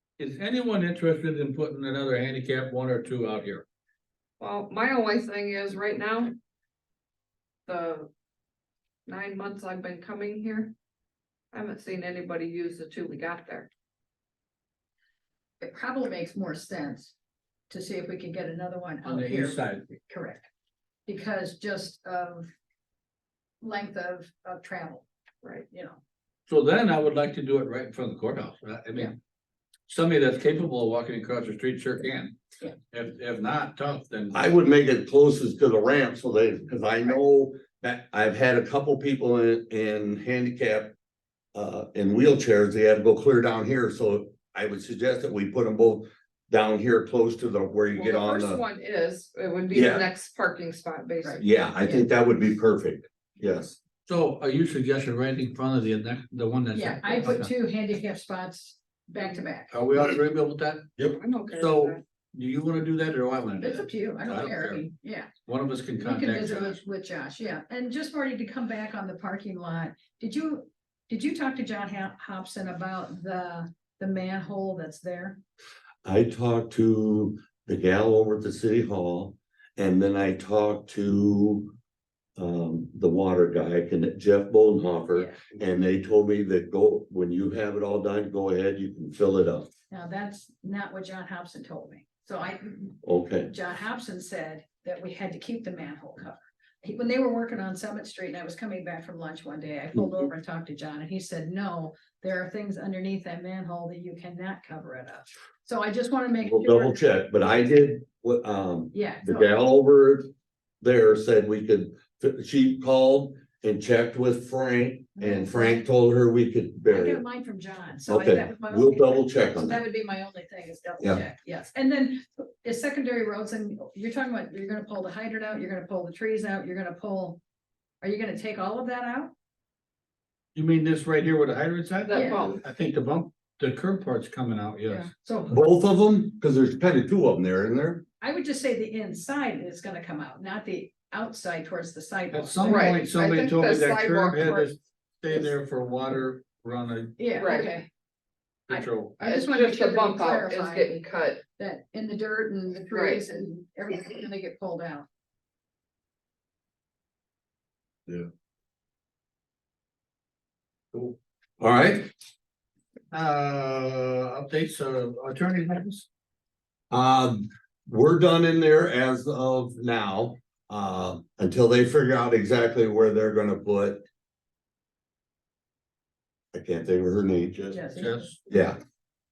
is anyone interested in putting another handicap one or two out here? Well, my only thing is right now. The nine months I've been coming here. I haven't seen anybody use the two we got there. It probably makes more sense to see if we can get another one On out the here. east side, Correct. Because just of length of, of travel, Right. you know, so then I would like to do it right in front of the courthouse, I- I mean. Somebody that's capable of walking across the street sure can. Yeah. If, if not, tough, then. I would make it closest to the ramp so they, because I know that I've had a couple people in, in handicap. Uh, in wheelchairs, they had to go clear down here, so I would suggest that we put them both down here close to the, where you Well, get on the first the. one is, it would be the Yeah. next parking spot, basically. Yeah, I think that would be perfect, yes. So are you suggesting right in front of the, next- the one that's? Oh, yeah, I put two handicap spots back to back. Are we all agreeable with that? I'm okay So- with Do you wanna do that or do I wanna do It's up that? to you, I I don't don't care, care. I mean, yeah. One of us can We can contact. visit Josh. with, with Josh, yeah, and just for you to come back on the parking lot, did you, did you talk to John Hop- Hobson about the, the manhole that's there? I talked to the gal over at the city hall, and then I talked to. Um, the water guy, can- Jeff Bodenhofer, and they told me that go, when you have it all done, go ahead, you can fill it up. Now, that's not what John Hobson told me, so I, Okay, John Hobson said that we had to keep the manhole cover. He- When they were working on Summit Street and I was coming back from lunch one day, I pulled Mm-hmm. over and talked to John and he said, no, there are things underneath that manhole that you cannot cover it up. So I just wanna make. we'll sure- double check, but I did what, um, Yeah. the so- gal over there said we could, she called and checked with Frank, and Frank told her we could Mm-hmm. I bury got it. mine from John, so. I- that Okay, was my we'll only- double check So on that that. would be my only thing is double Yeah. check, yes. And then is secondary roads and you're talking about, you're gonna pull the hydrant out, you're gonna pull the trees out, you're gonna pull. Are you gonna take all of that out? You mean this right here with the hydrant that. side? That Yeah. bump, I think the bump, the curb part's coming out, yes. So Both of them, because there's kind of two of them there, isn't there? I would just say the inside is gonna come out, not the outside towards the sidewalk. At some Right, point, I somebody think told me the that curb sidewalk had part- to stay there for water run a Yeah, Right. okay, I- control. I it's just wanna make just sure the that we bump out is clarify. getting cut. that in the dirt and the trees and everything's gonna get pulled out. All right, Uh, updates, uh, attorney matters? um, we're done in there as of now. Uh, until they figure out exactly where they're gonna put. I can't think of her name, just. Jesse? Yes. Yeah.